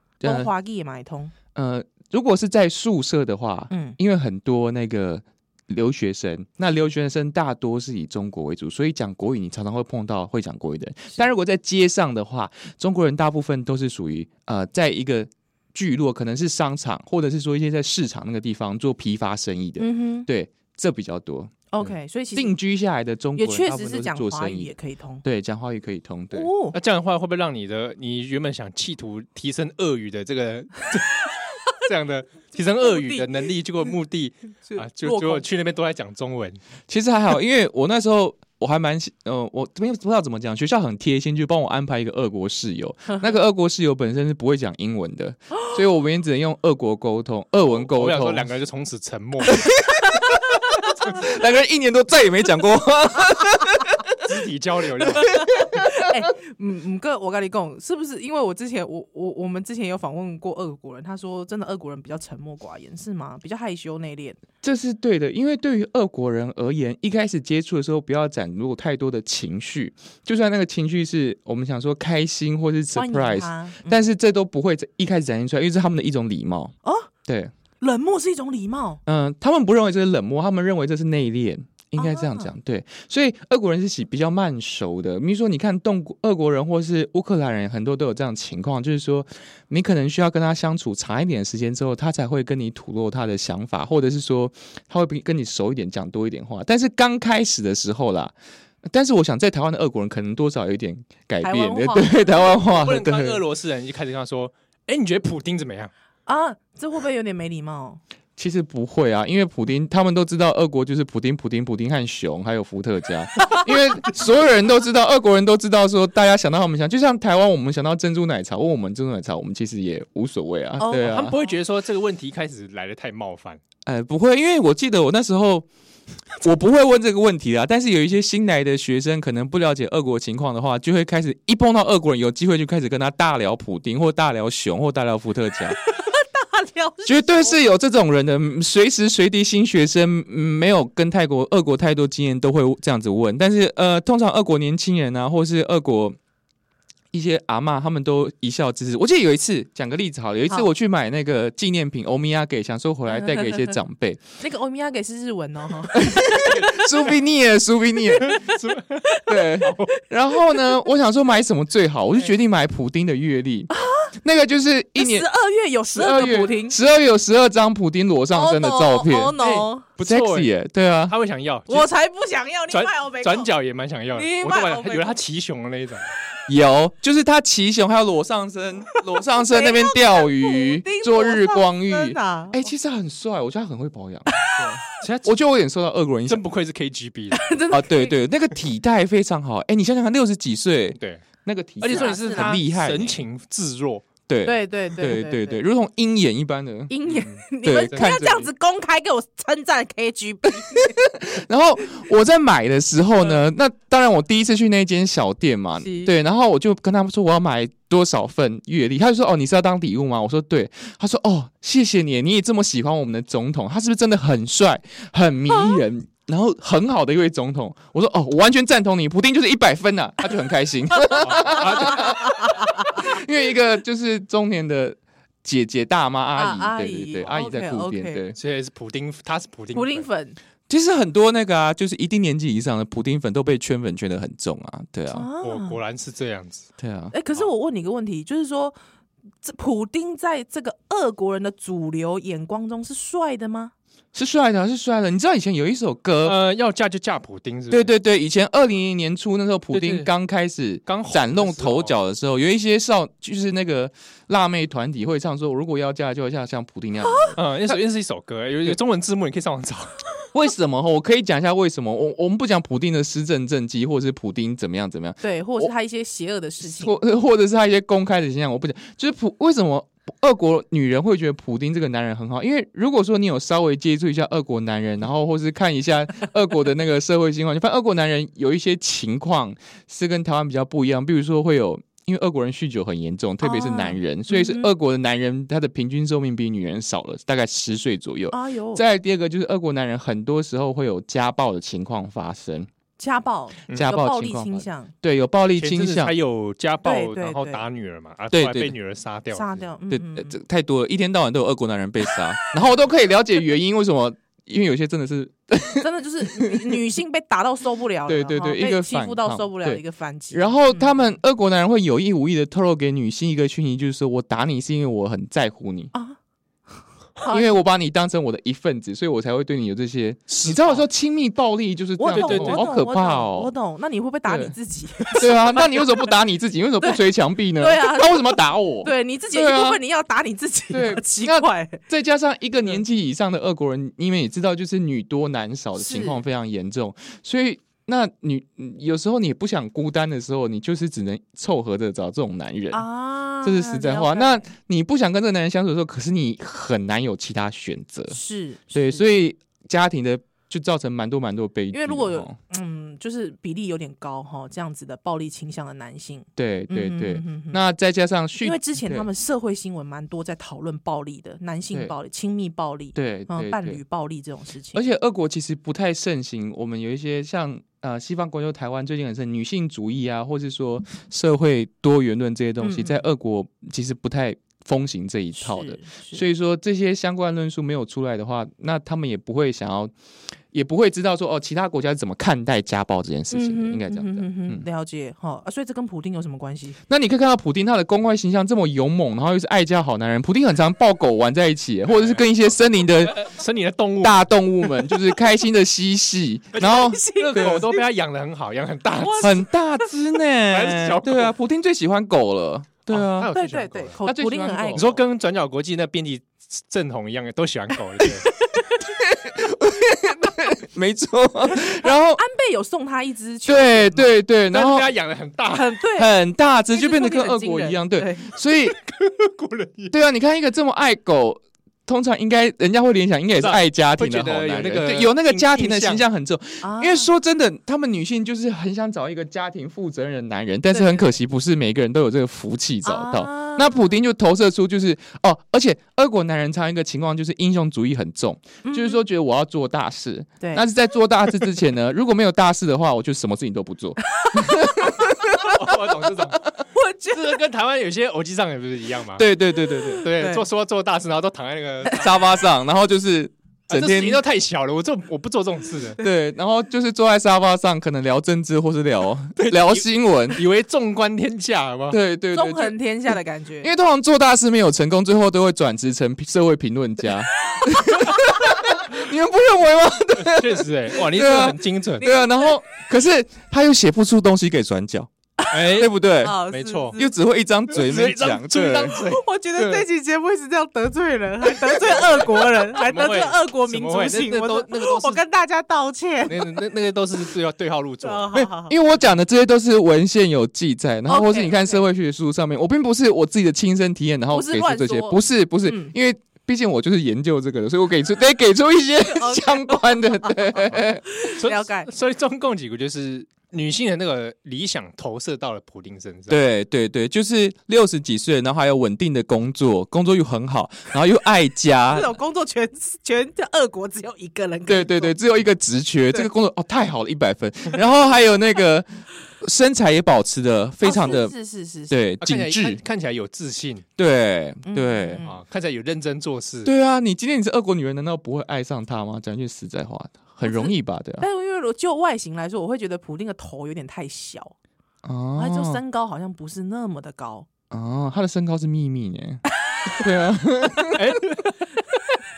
对啊公华语也买通，呃，如果是在宿舍的话，嗯，因为很多那个留学生，那留学生大多是以中国为主，所以讲国语你常常会碰到会讲国语的人。但如果在街上的话，中国人大部分都是属于呃，在一个聚落，可能是商场，或者是说一些在市场那个地方做批发生意的，嗯哼对，这比较多。 ，OK，所以其实定居下来的中也国人确大部实分都讲做华生语意也，可以通对，讲华语可以通，对。哦 那。这样的话会不会让你的你原本想企图提升俄语的这个 这样 的提升俄语的能力，结果目的啊，就落结果空去那边都在讲中文，其实还好，因为我那时候我还蛮喜，呃，我没有不知道怎么讲，学校很贴心，就帮我安排一个俄国室 友。那个俄国室友本身是不会讲英 文的，所以我们也只能用俄国沟通、俄文沟我想说通。两个人就从此沉默， 啊两个人一年都再也没 讲过话。肢体交流。嗯嗯，哥，我跟你讲，是不是因为我之前我我我们之前有访问过俄国人，他说真的俄国人比较沉默寡言，是吗？比较害羞内敛。这是对的，因为对于俄国人而言，一开始接触的时候不要展露太多的情绪，就算那个情绪是我们想说开心或是欢迎 surprise，他，嗯但是这都不会在一开始展现出来，因为这是他们的一种礼貌。哦，对，冷漠是一种礼貌，嗯，他们不认为这是冷漠，他们认为这是内敛。哦应该这样讲，对，所以俄国人是喜比较慢熟的。比如说，你看动俄国人或是乌克兰人，很多都有这样的情况，就是说，你可能需要跟他相处长一点的时间之后，他才会跟你吐露他的想法，或者是说他会比跟你熟一点，讲多一点话。但是刚开始的时候啦，但是我想在台湾的俄国人可能多少有一点改台变，湾话对台湾话，不能对看俄罗斯人一开始跟他说：“哎，你觉得普丁怎么样啊，这会不会有点没礼貌？其实不会啊，因为普丁他们都知道，俄国就是普丁、普丁、普丁和熊，还有伏特加。 因为所有人都知道，俄国人都知道说，大家想到他们想，就像台湾我们想到珍珠奶茶，问我们珍珠奶茶，我们其实也无所谓啊，哦对？”他们啊不，会觉得说这个问题一开始来的太冒犯，呃，不会，因为我记得我那时候。我不会问这个问题啊，但是有一些新来的学生可能不了解俄国情况的话，就会开始一碰到俄国人，有机会就开始跟他大聊普丁或大聊熊或大聊伏特加。 大聊绝对是有这种人的，嗯随时随地新学生、嗯没有跟泰国、俄国太多经验都会这样子问。但是呃，通常俄国年轻人啊，或是俄国一些阿嬷，他们都一笑置之。我记得有一次，讲个例子好了，有一次好我去买那个纪念品欧米亚给，想说回来带给一些长 辈，那个欧米亚给是日文哦，哈苏比尼尔，苏比尼尔， 对。然后呢，我想说买什么最好，我就决定买普丁的月历，那个就是一年十。二月有啊十二个补丁，十二月有十二张普丁裸上身的照片，哎哦 no！不错，sexy 欸。耶、对啊，他会想要，我才不想要，你转卖我没转角也蛮想要的。你我卖都欧完美以为他骑熊的那一 种，有，就是他骑熊，还有裸上身，裸上身那边钓鱼，做日光浴，啊哎、啊！其实很帅，我觉得他很会保养，其实我觉得我有点受到俄国人影响真不愧是 KGB 的。 真的啊，对对，那个体态非常好，哎、你想想看，六十几岁对，那个体态，而且说重你啊点是是他很厉害神情自若，对对对对对对对，如同鹰眼一般的。鹰眼，你对们不看要着这样子公开给我称赞 KGB，然后我在买的时候呢，那当然我第一次去那间小店嘛嗯是，对，然后我就跟他们说我要买多少份月历，他就说哦你是要当礼物吗？我说对，他说哦谢谢你，你也这么喜欢我们的总统，他是不是真的很帅、很迷人，啊然后很好的一位总统？我说哦我完全赞同你，普丁就是一百分呐、啊他就很开心， 因为一个就是中年的姐姐、大妈、阿姨，啊阿对姨对对，阿姨在路边 OK，OK 对。所以是普丁，他是普丁普林粉其实很多那个啊，就是一定年纪以上的普丁粉都被圈粉圈的很重啊，对啊，啊果果然是这样子。对啊，哎、可是好我问你一个问题，就是说，这普丁在这个俄国人的主流眼光中是帅的吗？是帅的啊，是帅的。你知道以前有一首歌，呃，要嫁就嫁普丁，是不是？对，对对，以前二零零年初那时候，普对丁对刚开始刚红的崭露时候 头角的时候，有一些少就是那个辣妹团体会唱说，如果要嫁就要嫁像普丁那样。嗯，那首那是一首歌，有有中文字幕，你可以上网 找。为什么？我可以讲一下为什么。我我们不讲普丁的施政政绩，或者是普丁怎么样怎么样，对，或者是我他一些邪恶的事情或 或者是他一些公开的现象，我不讲。就是普为什么俄国女人会觉得普丁这个男人很好？因为如果说你有稍微接触一下俄国男人，然后或是看一下俄国的那个社会情况，你发现俄国男人有一些情况是跟台湾比较不一样，比如说会有。因为俄国人酗酒很严重，特别是男人，所以是嗯哼俄国的男人他的平均寿命比女人少了大概十岁左右。哎呦，再来第二个就是俄国男人很多时候会有家暴的情况发生，家暴、嗯家有暴暴力情况倾发生向，对有暴力前阵倾子向还，有家暴，对对然后对打女儿嘛，啊，后对来对被对女儿杀掉，杀。掉，嗯对，嗯呃嗯这太多了，一天到晚都有俄国男人被杀，然后我都可以了解原因，为什么？因为有些真的是真的就是 女女性被打到受不了了，对对哈对一被个欺反负到抗受不了，对一个反击，然后他们嗯俄国男人会有意无意的透露给女性一个讯息，就是说我打你是因为我很在乎你，啊， 哦因为我把你当成我的一份子，所以我才会对你有这些。你知道我说亲密暴力就是这哦我样懂，子，我对对懂，好可我怕懂我哦。懂，那你会不会打对你自己？对啊，那你为什么不打你自己？为什么不捶墙壁呢？对啊他为什么要打我？对你自己的对一部啊分你要打你自己，对奇那怪，再加上一个年纪以上的俄国人，你们也知道，就是女多男少的是情况非常严重，所以那女嗯有时候你不想孤单的时候，你就是只能凑合着找这种男人。啊，这是实在了话。解那你不想跟这个男人相处的时候，可是你很难有其他选择，是，对，是所以家庭的就造成蛮多蛮多悲剧。因为如果有哦嗯，就是比例有点高哈，这样子的暴力倾向的男性，对对嗯对，哼哼哼那再加上酗因为之前对他们社会新闻蛮多在讨论暴力的，男性对暴力、亲密暴力、对嗯，对伴对侣暴力这种事情而，且俄国其实不太盛行，我们有一些像呃西方国家，台湾最近很盛女性主义啊，或是说社会多元论这些东西，嗯嗯在俄国其实不太风行这一套的。是，所以以说这些相关论述没有出来的话，那他们也不会想要，也不会知道说哦，其他国家是怎么看待家暴这件事情的，应该这样讲。嗯了解哈、啊，所以这跟普丁有什么关系？那你可以看到普丁他的公开形象这么勇猛，然后又是爱家好男人。普丁很常抱狗玩在一起，或者是跟一些森林的森林的动物，大动物们就是开心的 嬉戏，然后那个狗都被他养的很好，养得很 大只。哦很大只还是小呢。狗对啊，普丁最喜欢狗了。对哦他啊，有对最喜欢对对，狗了口他最普喜丁欢很爱狗你说 跟转角国际那编辑正统一样，都喜欢狗，对不对没错。 然后，安倍有送他一只球，对对 对，但然是后被他养的很 大，很对，很大只，那就只变得特别跟很俄惊国人一样。对，，所以国人也 对啊，你看一个这么爱狗。通常应该人家会联想，应该也是爱家庭的会觉好得有男人，那个对有那个家庭的印象形象很重。啊因为说真的，他们女性就是很想找一个家庭负责任的男人，但是很可惜，不是每个人都有这个福气找到。啊那普丁就投射出就是哦，而且俄国男人常有一个情况就是英雄主义很重，嗯就是说觉得我要做大事。嗯对，但是在做大事之前 呢，如果没有大事的话，我就什么事情都不做。哦我懂这 种，我觉这个跟台湾有些偶机上也不是一样吗？对对对对对，对对做说做大事，然后都躺在那个，沙发上，然后就是整啊这事天情都太小了，我这我不做这种事的。对，然后就是坐在沙发上，可能聊政治或 是聊聊新闻。以为纵观天下，好不 好？对对得对，纵就横天下的感觉，因为通常做大事没有成功，最后都会转职成社会评论家。 你们不认为吗？确实、哎，哇，你对说啊很精准，对啊，然后可是他又写不出东西给转角，哎对，不对？啊没是错是又只会一张嘴没讲，讲出一张对啊嘴， 我觉得这期节目一直这样得罪人，还得罪俄国 人，还得罪俄国民族性，怎么会那那我都那个都是我跟大家道歉。那个那那个都是对号对号入座。哦好没有好好， 因为我讲的这些都是文献有记载，然后 OK，或是你看 OK 社会学书上面，我并不是我自己的亲身体验，然后不是给出乱这些，说不是不是嗯，因为毕竟我就是研究这个的，所以我给出得给出一些相关 的， 哦对，所以了解所以中共几个就是女性的那个理想投射到了普丁身上。，对对对，就是六十几岁，然后还有稳定的工作，工作又很好，然后又爱家 这。种工作全全俄国只有一个人。对对对，，只有一个职缺，对这个工作哦太好了，一百分。然后还有那个身材也保持的非常的、哦是是是是，对啊、看紧起来看致，看起来有自信对嗯对，嗯啊，看起来有认真做事。对啊，你今天你是俄国女人，难道不会爱上他吗？讲句实在话，很容易吧？对 啊，但是因为我就外形来说，我会觉得普丁的头有点太小，哦他就身高好像不是那么的高。哦，他的身高是秘密呢。对啊，